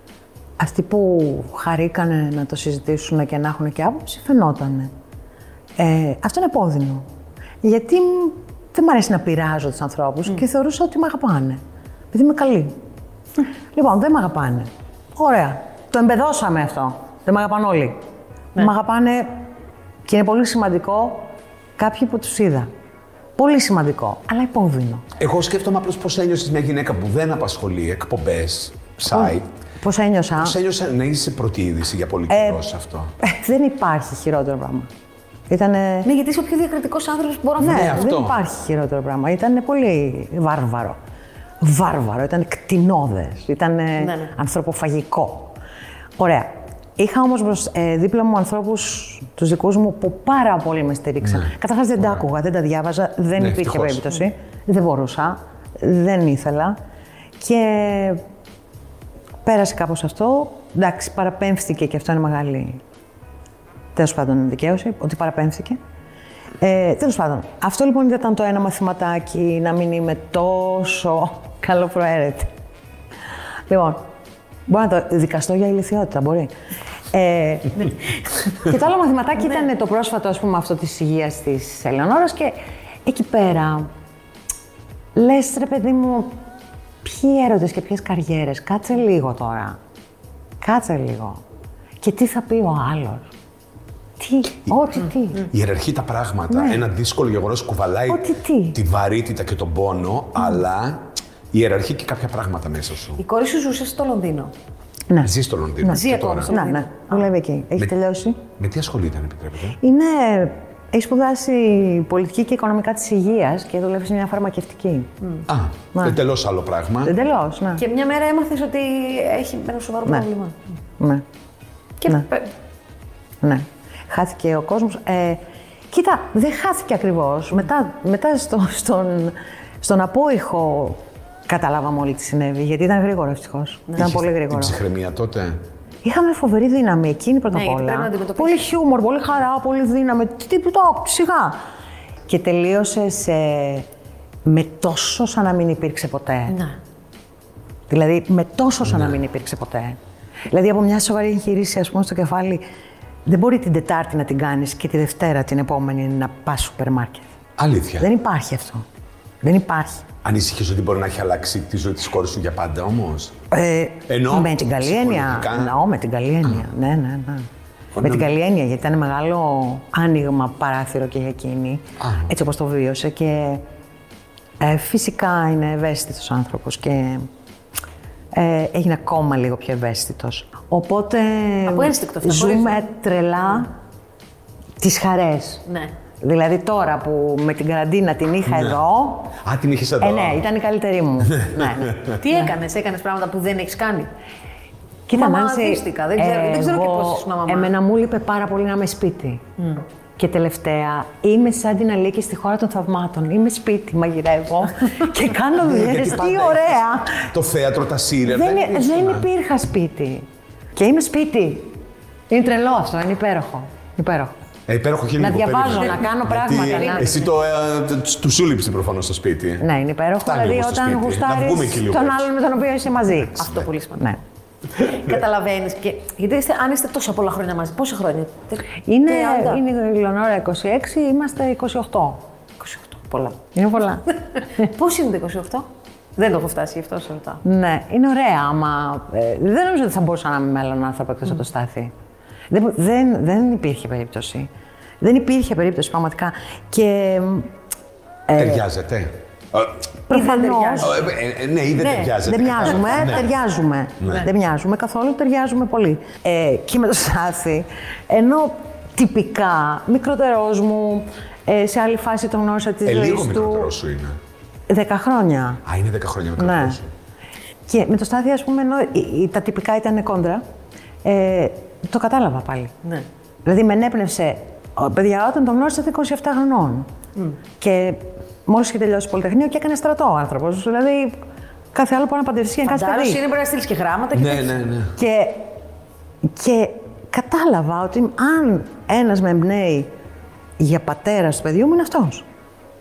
αυτοί που χαρήκανε να το συζητήσουν και να έχουν και άποψη, φαινότανε. Ε, αυτό είναι επώδυνο. Γιατί μ, δεν μ' αρέσει να πειράζω τους ανθρώπους και θεωρούσα ότι με αγαπάνε. Επειδή είμαι καλή. λοιπόν, δεν με αγαπάνε. Ωραία. Το εμπεδώσαμε αυτό. Δεν με αγαπάνε όλοι. Με αγαπάνε και είναι πολύ σημαντικό κάποιοι που τους είδα. Πολύ σημαντικό, αλλά επώδυνο. Εγώ σκέφτομαι απλώ πώ ένιωσε μια γυναίκα που δεν απασχολεί εκπομπέ, site. Πώς ένιωσα. Πώ ένιωσε να είσαι πρώτη είδηση για πολύ καιρό Ε, σε αυτό. δεν υπάρχει χειρότερο πράγμα. Ήτανε... Ναι, γιατί είσαι ο πιο διακριτικό άνθρωπο που μπορώ να Ναι, φανταστώ. αυτό. δεν υπάρχει χειρότερο πράγμα. Ήταν πολύ βάρβαρο. Βάρβαρο, ήταν κτηνόδε, ήταν ναι. ανθρωποφαγικό. Ωραία. Είχα όμω δίπλα μου ανθρώπου, του δικού μου, που πάρα πολύ με στηρίξαν. Ναι. Καταρχά δεν τα άκουγα, δεν τα διάβαζα, δεν Ναι, υπήρχε ευτυχώς. περίπτωση. Δεν μπορούσα, δεν ήθελα. Και πέρασε κάπως αυτό. Εντάξει, παραπέμφθηκε και αυτό είναι μεγάλη Τέλο πάντων, δικαίωση, ότι παραπέμφθηκε. Ε, Τέλο πάντων, αυτό λοιπόν ήταν το ένα μαθηματάκι, να μην είμαι τόσο καλοπροαίρετη. Λοιπόν, μπορώ να το δικαστώ για ηλικιότητα, μπορεί. Ε, και το άλλο μαθηματάκι Ναι. ήταν το πρόσφατο, ας πούμε, αυτό της υγείας της Ελεονόρας και εκεί πέρα λες, ρε παιδί μου, ποιοι έρωτες και ποιες καριέρες, κάτσε λίγο τώρα. Κάτσε λίγο. Και τι θα πει ο άλλος. Τι, ό,τι τι. Ναι. Ιεραρχεί τα πράγματα. Ένα δύσκολο γεγονό κουβαλάει Ναι. Ότι τι. τη βαρύτητα και τον πόνο, αλλά ιεραρχεί και κάποια πράγματα μέσα σου. Η κόρη σου ζούσε στο Λονδίνο. Ναι, Ζει στο Λονδίνο. Ζει και ακόμα τώρα. στο- ναι, ναι. Δουλεύει εκεί. Έχει τελειώσει. Με τι ασχολείται, αν επιτρέπετε. Είναι, έχει σπουδάσει πολιτική και οικονομικά της υγείας και δουλεύει σε μια φαρμακευτική. Α, Ναι. εντελώ άλλο πράγμα. Εντελώς, ναι. Και μια μέρα έμαθε ότι έχει ένα σοβαρό Ναι. πρόβλημα. ναι. Και Ναι. πε- Ναι. Χάθηκε ο κόσμος. Ε, κοίτα, δεν χάθηκε ακριβώς. Μετά, μετά στο, στον, στον απόϊχο καταλάβαμε όλοι τι συνέβη, γιατί ήταν γρήγορο ευτυχώ. Ήταν Ναι. Είχες πολύ Την γρήγορο. ψυχραιμία τότε. Είχαμε φοβερή δύναμη εκείνη πρώτα Ναι, απ' γιατί όλα. πρέπει να αντιμετωπίσεις. πολύ χιούμορ, πολύ χαρά, πολύ δύναμη. Τι που το, σιγά. Και τελείωσε σε... με τόσο σαν να μην υπήρξε ποτέ. Ναι. Δηλαδή, με τόσο σαν να μην υπήρξε ποτέ. Δηλαδή, από μια σοβαρή εγχειρήση, α πούμε, στο κεφάλι, δεν μπορεί την Τετάρτη να την κάνει και τη Δευτέρα την επόμενη να πα σούπερ μάρκετ. Αλήθεια. Δεν υπάρχει αυτό. Δεν υπάρχει. Ανησυχείς ότι μπορεί να έχει αλλάξει τη ζωή τη κόρη σου για πάντα όμω. Ε, Εννοώ με την καλή έννοια. ψυχολογικά. Εννοώ με την καλή έννοια. Ναι, ναι, ναι. Με την καλή έννοια, γιατί ήταν μεγάλο άνοιγμα παράθυρο και για εκείνη, Α. έτσι όπως το βίωσε. Και ε, φυσικά είναι ευαίσθητος άνθρωπος και ε, έγινε ακόμα λίγο πιο ευαίσθητος. Οπότε Από ένστικτο αυτό, χωρίς- ζούμε τρελά τις χαρές. ναι. Δηλαδή τώρα που με την καραντίνα την είχα εδώ, Α, την είχε Ναι. εδώ. ε, ναι, ήταν η καλύτερη μου. ναι, ναι. Τι έκανε, έκανε πράγματα που δεν έχει κάνει. Κοίτα, Μαμά, Νάνση, δύστηκα. Δεν ξέρω- δεν ξέρω και εγώ- πώς ήσουν μαμά. Εμένα μου λείπε πάρα πολύ να είμαι σπίτι. Και τελευταία, είμαι σαν την Αλίκη στη χώρα των θαυμάτων. Είμαι σπίτι, μαγειρεύω και κάνω Ναι, δουλειές. Γιατί Τι πάντα ωραία! έχεις Το θέατρο, τα σύρια. δεν, ε- δεν ναι. ήσουν. υπήρχα σπίτι. Και είμαι σπίτι. Είναι τρελό αυτό, είναι υπέροχο. υπέροχο. Ε, υπέροχο χίλιο. Να διαβάζω, να κάνω πράγματα, ναι. να- Εσύ το, ε, τ- του σου λείψει προφανώ στο σπίτι. Ναι, είναι υπέροχο. Φτάνει λίγο δηλαδή, στο όταν σπίτι. Να βγούμε και γουστάρεις λίγο τον έτσι. άλλον με τον οποίο είσαι μαζί. Αυτό πολύ σημαντικό. Ναι. Καταλαβαίνει. Και... Γιατί είστε, αν είστε τόσα πολλά χρόνια μαζί, πόσα χρόνια. Είναι, 30. είναι η Λεωνόρα 26, είμαστε 28. 28. Πολλά. Είναι πολλά. Πώ είναι το 28, Δεν το έχω φτάσει, γι' αυτό σε ρωτάω. Ναι, είναι ωραία, άμα. ε, δεν νομίζω ότι θα μπορούσα να είμαι μέλλον άνθρωπο εκτό από το στάθι. Δεν, μπο- δεν, δεν υπήρχε περίπτωση. Δεν υπήρχε περίπτωση πραγματικά. Και Ταιριάζεται. Ε, προφανώ. ταιριάζει. ε, ε, Ναι, ή δεν ταιριάζεται. Δεν μοιάζουμε, Ναι. ταιριάζουμε. Ναι. Δεν μοιάζουμε καθόλου, ταιριάζουμε πολύ. Ε, και με το στάθι, ενώ τυπικά μικρότερός μου, ε, σε άλλη φάση τον γνώρισα τη Ε, ζωή λίγο του. μικρότερο σου είναι. 10 χρόνια. Α, είναι 10 χρόνια Ναι. μικρότερο σου. Και με το στάδιο, ας πούμε, ενώ η- η- τα τυπικά ήταν κόντρα, ε, το κατάλαβα πάλι. Ναι. Δηλαδή με ενέπνευσε. «Ω, Παιδιά, όταν τον γνώρισα ήταν 27 χρονών. Και μόλι είχε τελειώσει Πολυτεχνείο και έκανε στρατό ο άνθρωπο. Δηλαδή, κάθε άλλο μπορεί να παντρευτεί και να κάνει Φαντάρωση παιδί. είναι πρέπει να στείλει και γράμματα και Ναι, ναι, ναι. Και, και κατάλαβα ότι αν ένας με εμπνέει για πατέρα του παιδιού μου είναι αυτός.